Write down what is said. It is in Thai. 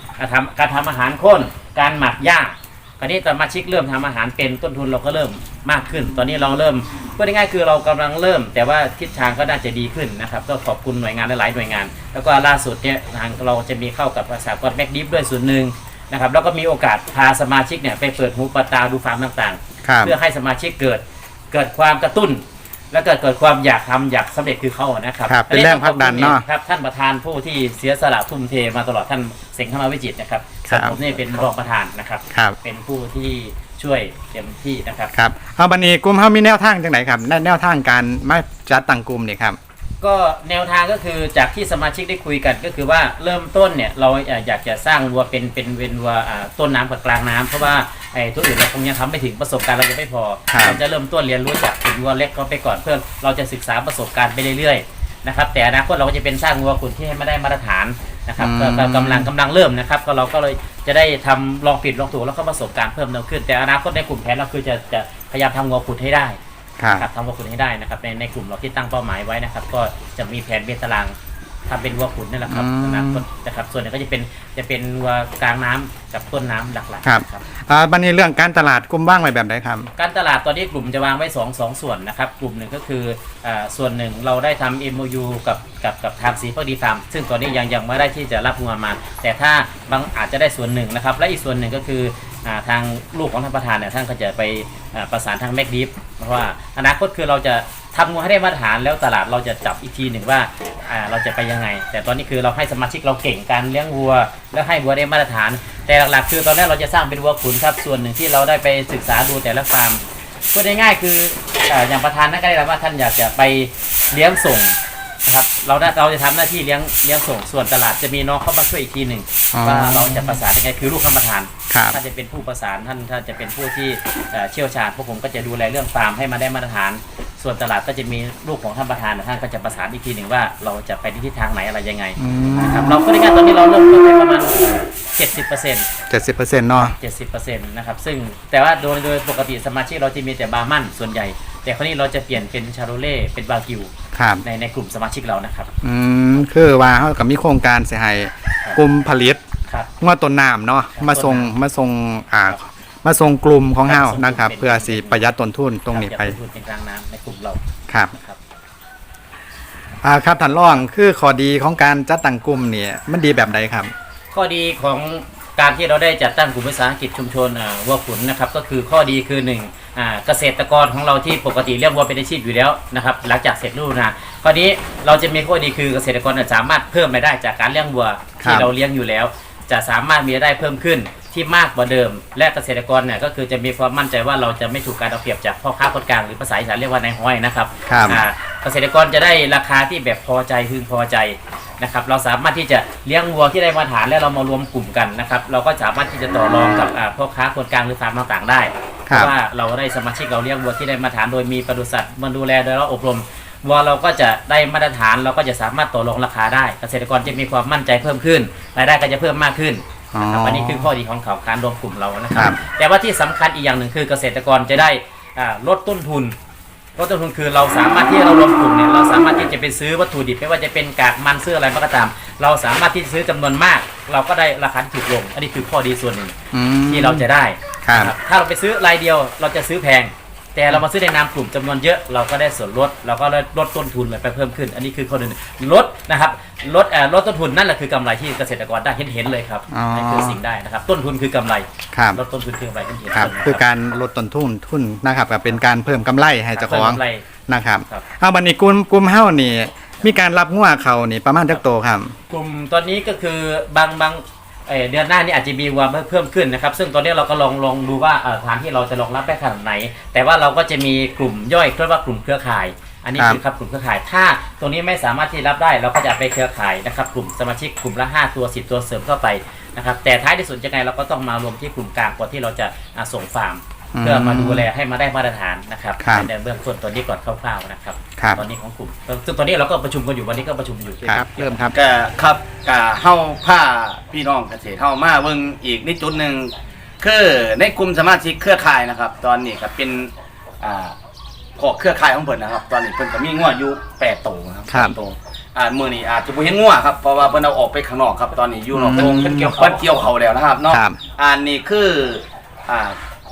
การทำการทำอาหารข้นการหมักย่าง คราวนี้สมาชิกเริ่มทำอาหารเป็นต้นทุนเราก็เริ่มมากขึ้น ตอนนี้เราเริ่มพูดง่ายๆคือเรากำลังเริ่ม แต่ว่าทิศทางก็น่าจะดีขึ้นนะครับ ก็ขอบคุณหน่วยงานหลายๆหน่วยงาน แล้วก็ล่าสุดเนี่ยทางเราจะมีเข้ากับภาษากรแม็กดิฟด้วยส่วนหนึ่งนะครับแล้วก็มีโอกาสพาสมาชิกเนี่ยไปเปิดหูเปิดตาดูฟาร์มต่างๆครับเพื่อให้สมาชิกเกิดเกิดความกระตุ้น และเกิดเกิดความอยากทำอยากสำเร็จคือเขาอะนะครับครับเป็นแรงผลักดันเนอะครับท่านประธานผู้ที่เสียสละทุ่มเทมาตลอดท่านเสงห์ธรรมวิจิตรนะครับ ครับส่วนผมนี่เป็นรองประธานนะครับ ครับเป็นผู้ที่ช่วยเต็มที่นะครับ ครับเอาบันนี้กลุ่มเขามีแนวทางจังไหนครับแนแนวทางการมาจัดตั้งกลุ่มนี่ครับ ก็แนวทางก็คือจากที่สมาชิกได้คุยกันก็คือว่าเริ่มต้นเนี่ยเราเอ่ออยากจะสร้างวัวเป็นเป็นเป็นวัวอ่าต้นน้ำกับกลางน้ำเพราะว่าไอ้ตัวอื่นเราคงยังทำไม่ถึงประสบการณ์เราจะไม่พอครับ เราจะเริ่มต้นเรียนรู้จากเป็นวัวเล็กเขาไปก่อนเพื่อเราจะศึกษาประสบการณ์ไปเรื่อยๆนะครับแต่อนาคตเราก็จะเป็นสร้างวัวขุนที่ให้ไม่ได้มาตรฐาน นะครับก็ก็กำลังกำลังเริ่มนะครับ ก็เราก็เลยจะได้ทำลองผิดลองถูกแล้วก็ประสบการณ์เพิ่มเติมขึ้น แต่อนาคตในกลุ่มแผนเราคือจะจะพยายามทำวัวขุนให้ได้ครับครับทำวัวขุนให้ได้นะครับในในกลุ่มเราที่ตั้งเป้าหมายไว้นะครับ ก็จะมีแผนเป็นตาราง ทำเป็นวัวขุนนั่นแหละครับอืมอนาคตนะครับ ส่วนหนึงก็จะเป็นจะเป็นวัวกลางน้ำกับต้นน้ำหลักๆครับครับอ่าบันนี้เรื่องการตลาดกลุ่มว่างไว้แบบไหนครับ การตลาดตอนนี้กลุ่มจะวางไว้2องสองส่วนนะครับ กลุ่มหนึ่งก็คืออาส่วนหนึ่งเราได้ทำ MOU กับกับกับทางสีพักดีฟาร์มซึ่งตอนนี้ยังยังไม่ได้ที่จะรับงวมา แต่ถ้าบางอาจจะได้ส่วนหนึ่งนะครับ และอีกส่วนหนึ่งก็คืออาทางลูกของท่านประธานเนี่ยท่านก็จะไปอ่าประสานทางแมกดิฟเพราะว่าอนาคตคือเราจะ ทำงวให้ได้มาตรฐานแล้วตลาดเราจะจับอีกทีหนึ่งว่าอ่าเราจะไปยังไง แต่ตอนนี้คือเราให้สมาชิกเราเก่งการเลี้ยงวัว แล้วให้วัวได้มาตรฐาน แต่หลักๆ คือตอนแรกเราจะสร้างเป็นวัวขุนครับส่วนหนึ่งที่เราได้ไปศึกษาดูแต่ละฟาร์มพูดง่ายๆคืออ่าอย่างประธานนั่นก็ได้รับว่าท่านอยากจะไปเลี้ยงส่ง นะครับเราได้เราจะทำหน้าที่เลี้ยงเลี้ยงส่งส่วนตลาดจะมีน้องเข้ามาช่วยอีกทีหนึ่งอ๋อว่าเราจะประสานยังไงคือลูกค้าประธานครับ ท่านจะเป็นผู้ประสานท่านท่านจะเป็นผู้ที่เอ่อเชี่ยวชาญพวกผมก็จะดูแลเรื่องฟาร์มให้มาได้มาตรฐาน ส่วนตลาดก็จะมีลูกของท่านประธานท่านก็จะประสานอีกทีหนึ่งว่าเราจะไปในทิศทางไหนอะไรยังไงอืมนะครับเราก็ได้งานตอนนี้เราเริ่มต้นไปประมาณ 70%เเจ็ดสิบเปอร์เซ็นต์เนาะ 70%นะครับ ซึ่งแต่ว่าโดยโดยปกติสมาชิกเราจะมีแต่บาร์มันส่วนใหญ่ แต่คราวนี้เราจะเปลี่ยนเป็นชาโรเล่เป็นบาร์กิว ครับ ในในกลุ่มสมาชิกเรานะครับ อืมคือว่าเขากับมีโครงการเสียให้กลุ่มผลิตครับ งวดต้นน้ำเนาะครับมาส่งต้นน้ำ มาส่งอ่า มาส่งกลุ่มของเฮาครับส่งนะครับเป็นเพื่อสิประหยัดต้นทุนตรงนี้ไปอยากพูดเป็นกลางน้ำในกลุ่มเราครับ นะครับ อ่าครับท่านรองคือข้อดีของการจัดตั้งกลุ่มเนี่ยมันดีแบบใดครับ ข้อดีของ การที่เราได้จัดตั้งกลุ่มวิสาหกิจชุมชนอ่าวัวขุนนะครับก็คือข้อดีคือหนึ่งอ่าเกษตรกรของเราที่ปกติเลี้ยงวัวเป็นอาชีพอยู่แล้วนะครับหลังจากเสร็จฤดูนาข้อนี้เราจะมีข้อดีคือเกษตรกรจะสามารถเพิ่มรายได้จากการเลี้ยงวัวครัที่บเราเลี้ยงอยู่แล้ว จะสามารถมีรายได้เพิ่มขึ้น ที่มากกว่าเดิม และเกษตรกรเนี่ยก็คือจะมีความมั่นใจว่าเราจะไม่ถูกการเอาเปรียบจากพ่อค้าคนกลางหรือภาษาอีสานเรียกว่านายห้อยนะครับครับอ่าเกษตรกรจะได้ราคาที่แบบพอใจพึงพอใจนะครับเราสามารถที่จะเลี้ยงวัวที่ได้มาตรฐานและเรามารวมกลุ่มกันนะครับเราก็สามารถที่จะต่อรองกับอ่าพ่อค้าคนกลางหรือฟาร์มต่างๆได้เพครับ ราะว่าเราได้สมาชิกเราเลี้ยงวัวที่ได้มาตรฐานโดยมีปศุสัตว์มาดูแลโดยเราอบรมวัวเราก็จะได้มาตรฐานเราก็จะสามารถต่อรองราคาได้ เกษตรกรจะมีความมั่นใจเพิ่มขึ้นรายได้ก็จะเพิ่มมากขึ้นอ๋อ นะครับอันนี้คือข้อดีของเขาการรวมกลุ่มเรานะคครัรับ บ แต่ว่าที่สำคัญอีกอย่างหนึ่งคือเกษตรกรจะได้อ่าลดต้นทุนลดต้นทุนคือเราสามารถที่เรารวมกลุ่มเนี่ยเราสามารถที่จะไปซื้อวัตถุดิบไม่ว่าจะเป็นกากมันซื้ออะไรก็ตาม เราสามารถที่จะซื้อจำนวนมาก เราก็ได้ราคาที่ถูกลง อันนี้คือข้อดีส่วนหนึ่งอืมที่เราจะได้ครับ นะถ้าเราไปซื้อรายเดียวเราจะซื้อแพง แต่เรามาซื้อในนามกลุ่มจำนวนเยอะเราก็ได้ส่วนลดเราก็ได้ลดต้นทุนไปเพิ่มขึ้น อันนี้คือข้อหนึ่งลดนะครับลดเอ่อลดต้นทุนนั่นแหละคือกำไรที่เกษตรกรได้เห็นเห็นๆเลยครับอ๋อนั่นคือสิ่งได้นะครับ ต้นทุนคือกำไรครับ ลดต้นทุนคือกำไรเห็นเห็นๆครับเลยนะ คือการลดต้นทุนทุนนะครับก็เป็นการเพิ่มกำไรให้เจ้าของกำไรนะครับครับ เอาบัดนี้กลุ่มกลุ่มเฮานี่ มีการรับงัวเขานี่ประมาณจักโตครับ กลุ่มตอนนี้ก็คือบางบาง เอ่อเดือนหน้านี่อาจจะมีวัวเพิ่มขึ้นนะครับ ซึ่งตอนนี้เราก็ลองลองดูว่าเอ่อฐานที่เราจะรองรับได้ขนาดไหน แต่ว่าเราก็จะมีกลุ่มย่อยเรียกว่ากลุ่มเครือข่าย อันนี้ครับคือครับกลุ่มเครือข่าย ถ้าตรงนี้ไม่สามารถที่รับได้เราก็จะเอาไปเครือข่ายนะครับ กลุ่มสมาชิกกลุ่มละ 5 ตัว 10 ตัวเสริมเข้าไปนะครับ แต่ท้ายที่สุดยังไงเราก็ต้องมารวมที่กลุ่มกลางก่อนที่เราจะอะส่งฟาร์ม เพื่อมาดูแลให้มาได้มาตรฐานนะครับครับในเบื้องต้นตัวนี้ก่อนคร่าวๆนะครับ ครับ ตอนนี้ของกลุ่มซึ่งตอนนี้เราก็ประชุมกันอยู่วันนี้ก็ประชุมอยู่ครับ เริ่มครับ ก็ครับก็เฮาผ้าพี่น้องเกษตรเฮามาเบิ่งอีกในจุดหนึ่งคือในกลุ่มสมาชิกเครือข่ายนะครับ ตอนนี้ก็เป็นอ่าพวกเครือข่ายของเพิ่นนะครับ ตอนนี้เพิ่นก็มีงัวอยู่8ตัวนะครับครับ แปดตัวอ่ามื้อนี้อาจจะบ่เห็นงัวครับเพราะว่าเพิ่นเอาออกไปข้างนอกครับตอนนี้อยู่นอกอืมโรงเพิ่นเกี่ยวเพิ่นเกี่ยวเขาแล้วนะครับเนาะครับ อันนี้คืออ่า